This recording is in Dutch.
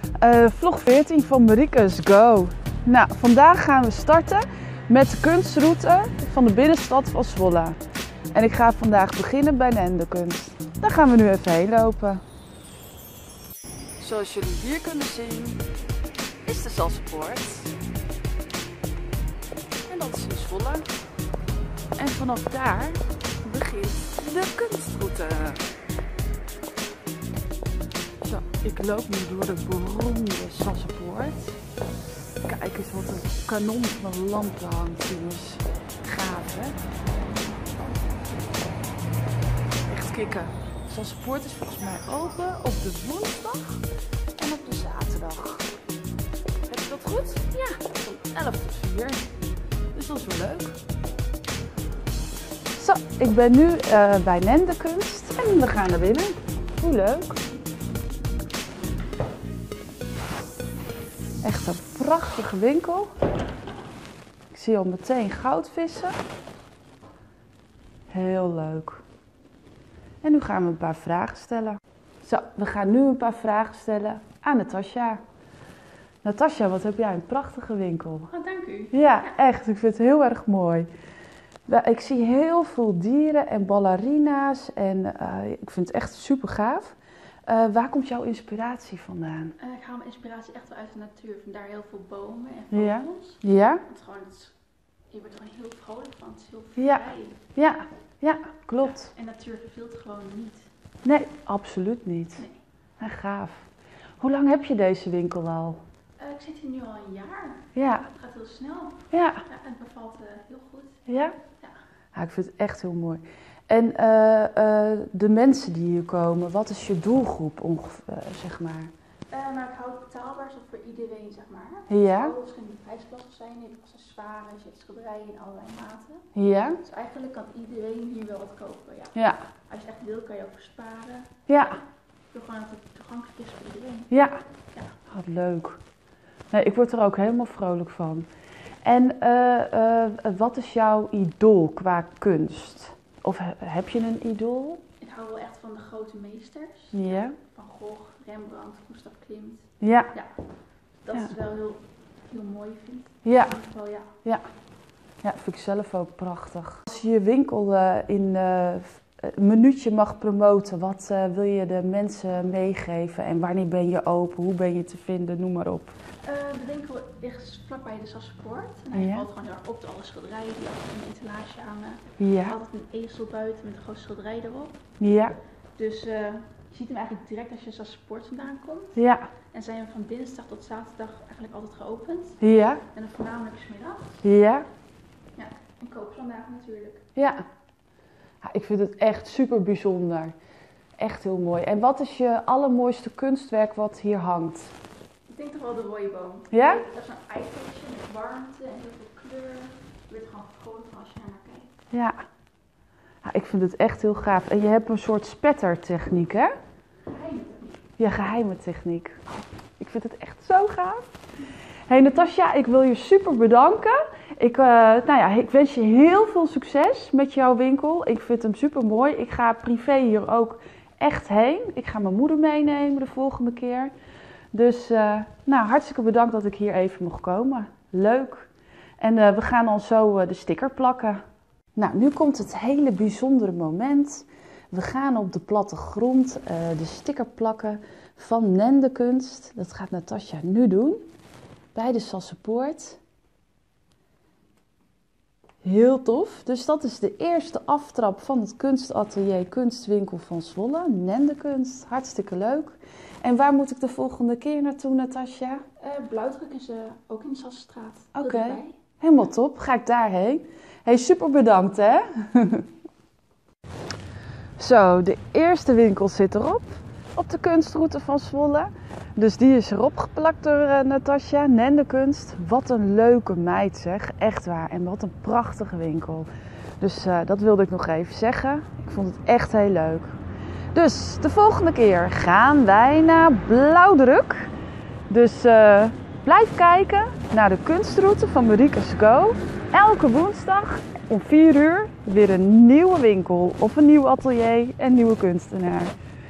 Uh, vlog 14 van Marikus Go. Nou, vandaag gaan we starten met de kunstroute van de binnenstad van Zwolle. En ik ga vandaag beginnen bij Nende Kunst. Daar gaan we nu even heen lopen. Zoals jullie hier kunnen zien, is de Salspoort. En dat is in Zwolle. En vanaf daar begint de kunstroute. Ik loop nu door de beroemde Sassenpoort. Kijk eens wat een kanon van lampen hangt is gaaf, hè? Echt kicken. Sassenpoort is volgens mij open op de woensdag en op de zaterdag. Heb je dat goed? Ja, van 11 tot 4. Dus dat is wel leuk. Zo, ik ben nu uh, bij Nendekunst en we gaan naar binnen. Hoe leuk. Echt een prachtige winkel. Ik zie al meteen goudvissen. Heel leuk. En nu gaan we een paar vragen stellen. Zo, we gaan nu een paar vragen stellen aan Natasja. Natasja, wat heb jij een prachtige winkel. Oh, dank u. Ja, echt. Ik vind het heel erg mooi. Ik zie heel veel dieren en ballerina's en uh, ik vind het echt super gaaf. Uh, waar komt jouw inspiratie vandaan? Uh, ik haal mijn inspiratie echt wel uit de natuur. Vandaar heel veel bomen en vogels. Ja? ja? Het gewoon, het, je wordt er gewoon heel vrolijk van. Het is heel vrij. Ja, ja, ja klopt. Ja, en natuur verveelt gewoon niet. Nee, absoluut niet. Nee. Ja, gaaf. Hoe lang heb je deze winkel al? Uh, ik zit hier nu al een jaar. Ja. Het gaat heel snel. Ja. ja en het bevalt heel goed. Ja? Ja. ik vind het echt heel mooi. En uh, uh, de mensen die hier komen, wat is je doelgroep ongeveer, zeg maar? Uh, nou, ik hou het betaalbaar, zodat voor iedereen, zeg maar. Ja. Het verschillende prijsklassen zijn. Je hebt accessoires, je hebt schilderijen in allerlei maten. Ja. Dus eigenlijk kan iedereen hier wel wat kopen, ja. Ja. Als je echt wil, kan je ook versparen. Ja. Wil gewoon dat het toegankelijk is voor iedereen. Ja. ja. Wat leuk. Nee, ik word er ook helemaal vrolijk van. En wat is jouw idool qua kunst? Of heb je een idool? Ik hou wel echt van de grote meesters. Ja. Van Gogh, Rembrandt, Gustav Klimt. Ja. Ja. Dat ja. is wel heel, heel mooi, vind ik. Ja. Geval, ja. Ja. Ja, vind ik zelf ook prachtig. Als je je winkel uh, in uh, minuutje mag promoten, wat uh, wil je de mensen meegeven? En wanneer ben je open? Hoe ben je te vinden? Noem maar op. de winkel ligt vlakbij de Sassenpoort. En hij ja. valt gewoon erg op door alle schilderijen die altijd de etalage hangen. Ja. Altijd een ezel buiten met een groot schilderij erop. Ja. Dus uh, je ziet hem eigenlijk direct als je Sassenpoort vandaan komt. Ja. En zijn we van dinsdag tot zaterdag eigenlijk altijd geopend. Ja. En dan voornamelijk smiddag. Ja. Ja, en koopzondagen natuurlijk. Ja. Ja. Ik vind het echt super bijzonder. Echt heel mooi. En wat is je allermooiste kunstwerk wat hier hangt? Ik denk toch wel de rooiboom. Ja? Dat is een eye-catcher met warmte en heel veel kleur. Je wordt gewoon vrolijk van als je naar kijkt. Ja. ja. Ik vind het echt heel gaaf. En je hebt een soort spettertechniek, hè? Geheime techniek. Ja, geheime techniek. Ik vind het echt zo gaaf. Hey Natasja, ik wil je super bedanken. Ik, uh, nou ja, ik wens je heel veel succes met jouw winkel. Ik vind hem super mooi. Ik ga privé hier ook echt heen. Ik ga mijn moeder meenemen de volgende keer. Dus uh, nou, hartstikke bedankt dat ik hier even mocht komen. Leuk. En uh, we gaan dan zo de sticker plakken. Nou, nu komt het hele bijzondere moment. We gaan op de platte grond de sticker plakken van Nende Kunst. Dat gaat Natasja nu doen. Bij de Sassenpoort. Heel tof. Dus dat is de eerste aftrap van het kunstatelier Kunstwinkel van Zwolle. Nende Kunst. Hartstikke leuk. En waar moet ik de volgende keer naartoe, Natasja? Uh, Blauwdruk is uh, ook in de Sassenstraat. Oké, okay. helemaal top. Ga ik daarheen. Hey, super bedankt hè. Zo, de eerste winkel zit erop. Op de kunstroute van Zwolle. Dus die is erop geplakt door uh, Natasja, Nende Kunst. Wat een leuke meid zeg, echt waar. En wat een prachtige winkel. Dus uh, dat wilde ik nog even zeggen. Ik vond het echt heel leuk. Dus de volgende keer gaan wij naar Blauwdruk. Dus uh, blijf kijken naar de kunstroute van Marica's Go. Elke woensdag om 4 uur weer een nieuwe winkel of een nieuw atelier en nieuwe kunstenaar.